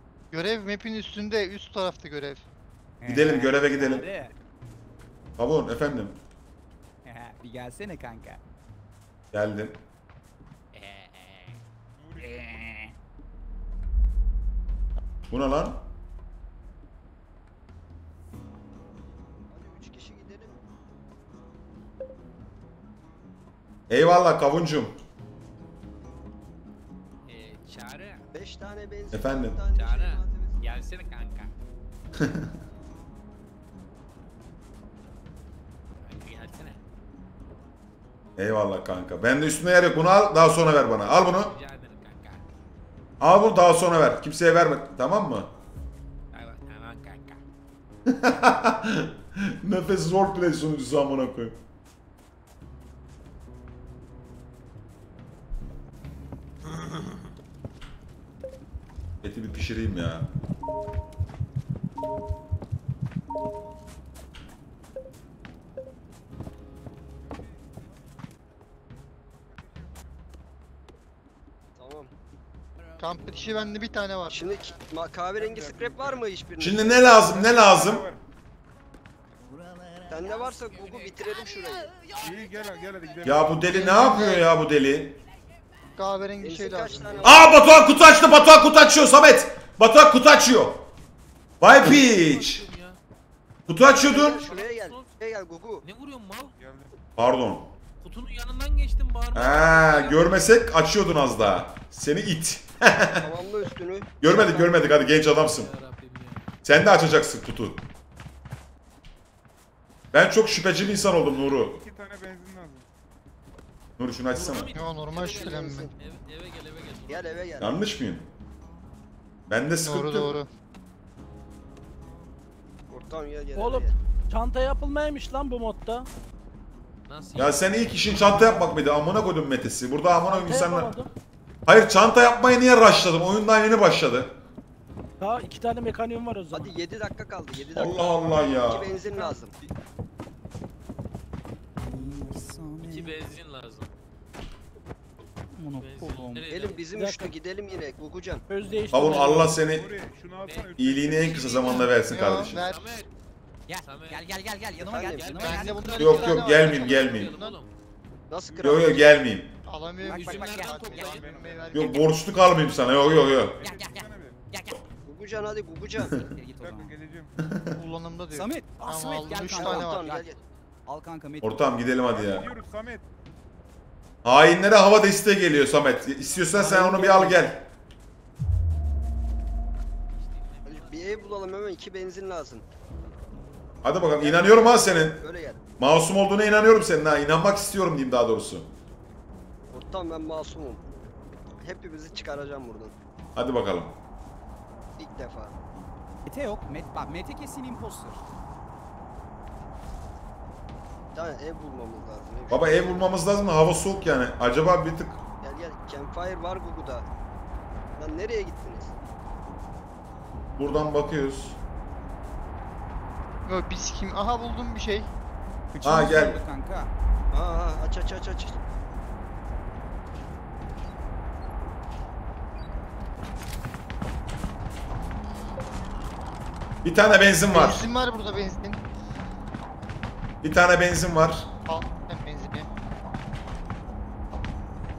Görev map'in üstünde üst tarafta görev. Gidelim, göreve gidelim. Hadi. Kavun efendim. bir gelsene kanka. Geldim. Bu ne lan? Eyvallah kavuncum. Eee Çağrı 5 tane benzin. Efendim? tane şey Çağrı. gelsene kanka. kanka gelsene. Eyvallah kanka. Ben de üstüne yer yok. Bunu al daha sonra ver bana. Al bunu. Rica ederim kanka. Al bunu daha sonra ver. Kimseye verme. Tamam mı? Tamam, tamam kanka. Nefes roleplay sunucusu amına koyayım. Bir pişireyim ya. Tamam. Kamp ateşi bende bir tane var. Şimdi ki- ma- kahverengi scrap var mı hiçbirinde? Şimdi ne lazım ne lazım? Sende varsa Gugu bitirelim şurayı. İyi gel gel hadi gidelim. Ya bu deli ne yapıyor ya bu deli? Kahverengi Benzin şey kaç lazım. tane var? Aa Batuhan kutu açtı Batuhan kutu açıyor Samet. Batuhan kutu açıyor. Vay piç. Ya. Kutu açıyordun. Şuraya gel. Şuraya gel Gugu. Ne vuruyorsun mal? Geldim. Pardon. Kutunun yanından geçtim bağırma. Ha, görmesek açıyordun az daha. Seni it. Tamamla üstünü. Görmedik görmedik hadi genç adamsın. Ya. Sen de açacaksın kutu. Ben çok şüpheci bir insan oldum Nuru. İki tane benzin lazım. Nuru şunu açsana. Yo normal şüphelenme. Eve, eve gel eve gel. Gel eve gel. Yanlış mıyım? Bende sıkıntı Doğru doğru. Ortam gel gel. Oğlum. gel. Çanta yapılmaymış lan bu modda. Nasıl Ya sen ilk işin çanta yapmak mıydı? Amına koydum Metesi. Burada amına koyayım Çanta insanlar. yapamadım. Hayır çanta yapmaya niye rushladım? Oyundan yeni başladı. Daha iki tane mekaniğim var o zaman. Hadi 7 dakika kaldı 7 dakika. Allah Allah ya. İki benzin lazım. İki benzin lazım. Monopolum. Gelin bizim Bir üçlü gidelim yine Gugucan. Öz değiştirme. Kavun Allah seni iyiliğini en kısa zamanda versin kardeşim. ver. Gel, gel gel gel gel yanıma gel. Yanıma gel. Yok, yok, gelmeyeyim, gelmeyeyim. Nasıl kral? Yo yo gelmeyeyim. Alamıyorum Bak, bak, Yok borçlu kalmayayım sana. Yok yok yok. Gel gel gel. Bir. Gel gel. Gugucan hadi Gugucan. Bir. Kullanımda diyor. Samet, Samet gel üç kanka. tane al, var. Gel gel. Al kanka Metin. Ortağım gidelim hadi ya. Gidiyoruz Samet. Hainlere hava desteği geliyor Samet. İstiyorsan sen onu bir al gel. Bir ev bulalım hemen iki benzin lazım. Hadi bakalım inanıyorum ha senin. Öyle gel. Masum olduğuna inanıyorum senin ha. İnanmak istiyorum diyeyim daha doğrusu. Ortam ben masumum. Hepimizi çıkaracağım buradan. Hadi bakalım. İlk defa. Mete yok. Met, bak Mete kesin imposter. Bir tane ev bulmamız lazım. Ev. Baba ev bulmamız lazım da hava soğuk yani. Acaba bir tık Gel gel. Campfire var Gugu'da. Lan nereye gittiniz? buradan bakıyoruz. Yok biz kim? Aha buldum bir şey. Ha, gel. kanka. Aa aa, aç aç aç aç. Bir tane benzin var. Benzin var burada benzin. Bir tane benzin var. Al sen benzini.